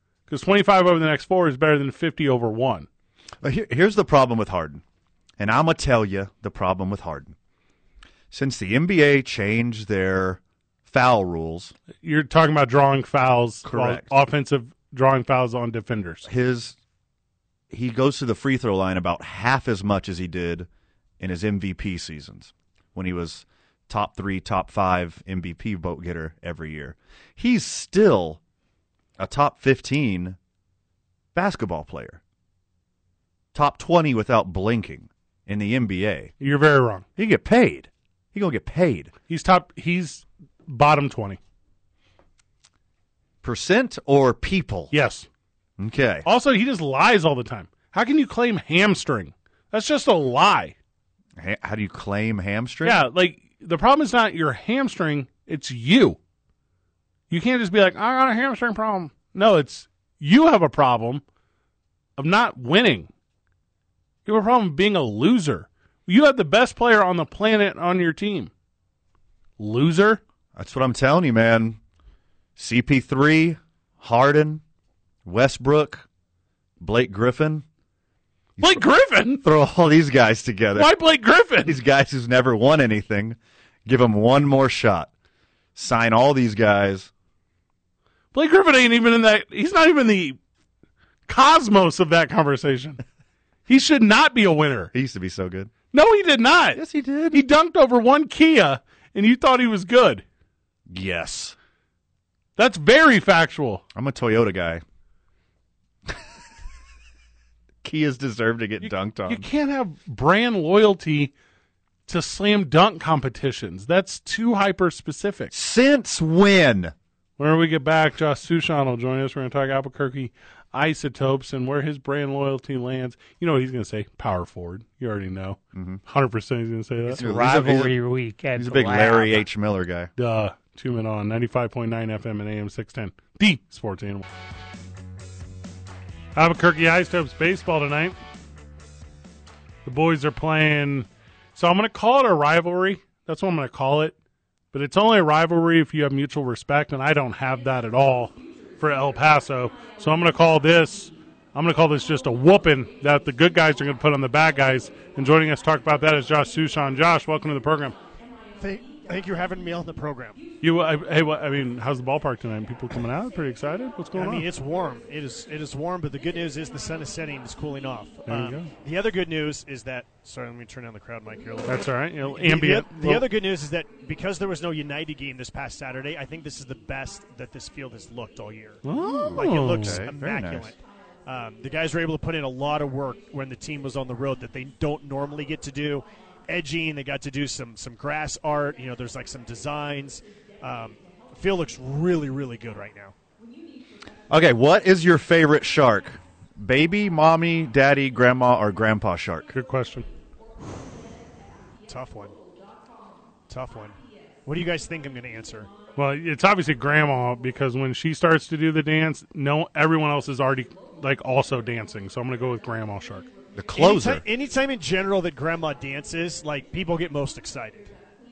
Because 25 over the next four is better than 50 over one. But here, here's the problem with Harden. And I'm going to tell you the problem with Harden. Since the NBA changed their foul rules, You're talking about drawing fouls, Correct. well, offensive drawing fouls on defenders. his he goes to the free throw line about half as much as he did in his MVP seasons when he was top 3, top 5 MVP vote getter every year. He's still a top 15 basketball player. Top 20 without blinking in the NBA. You're very wrong. He get paid. He going to get paid. He's top. He's bottom 20. Percent or people? Yes. Okay. Also, he just lies all the time. How can you claim hamstring? That's just a lie. Ha- how do you claim hamstring? Yeah, like the problem is not your hamstring, it's you. You can't just be like, I got a hamstring problem. No, it's you have a problem of not winning. You have a problem of being a loser. You have the best player on the planet on your team. Loser? That's what I'm telling you, man. CP3, Harden, Westbrook, Blake Griffin. Blake Griffin? Throw all these guys together. Why Blake Griffin? These guys who's never won anything. Give them one more shot. Sign all these guys. Blake Griffin ain't even in that. He's not even the cosmos of that conversation. He should not be a winner. He used to be so good. No, he did not. Yes, he did. He dunked over one Kia, and you thought he was good. yes. That's very factual. I'm a Toyota guy. Kias deserve to get dunked on. You can't have brand loyalty to slam dunk competitions. That's too hyper specific. Since when? When we get back, Josh Sushan will join us. We're going to talk Albuquerque isotopes and where his brand loyalty lands. You know what he's going to say? Power forward. You already know. Mm-hmm. 100% he's going to say that. He's a- he's a- rivalry week. At he's a the big lab. Larry H. Miller guy. Duh. Two men on 95.9 FM and AM 610. The sports animal. Albuquerque Isotopes baseball tonight. The boys are playing. So I'm going to call it a rivalry. That's what I'm going to call it. But it's only a rivalry if you have mutual respect, and I don't have that at all for El Paso. So I'm going to call this. I'm going to call this just a whooping that the good guys are going to put on the bad guys. And joining us to talk about that is Josh Sushan. Josh, welcome to the program. Thank, thank you for having me on the program. You, I, hey, what, I mean, how's the ballpark tonight? People coming out? Pretty excited? What's going I mean, on? it's warm. It is it is warm, but the good news is the sun is setting. It's cooling off. Um, There you go. The other good news is that. Sorry, let me turn down the crowd mic here. A little That's bit. all right. You know, The- the- ambient. The, other good news is that because there was no United game this past Saturday, I think this is the best that this field has looked all year. Oh, Like it looks okay. Very immaculate. Um, the guys were able to put in a lot of work when the team was on the road that they don't normally get to do. Edging, they got to do some some grass art. You know, there's like some designs. Um, the field looks really really good right now. Okay, what is your favorite shark? Baby, mommy, daddy, grandma, or grandpa shark? Good question. Tough one. Tough one. What do you guys think I'm going to answer? Well, it's obviously grandma because when she starts to do the dance, no, everyone else is already like also dancing. So I'm gonna go with grandma shark. The closer. Anytime, anytime in general that grandma dances, like people get most excited.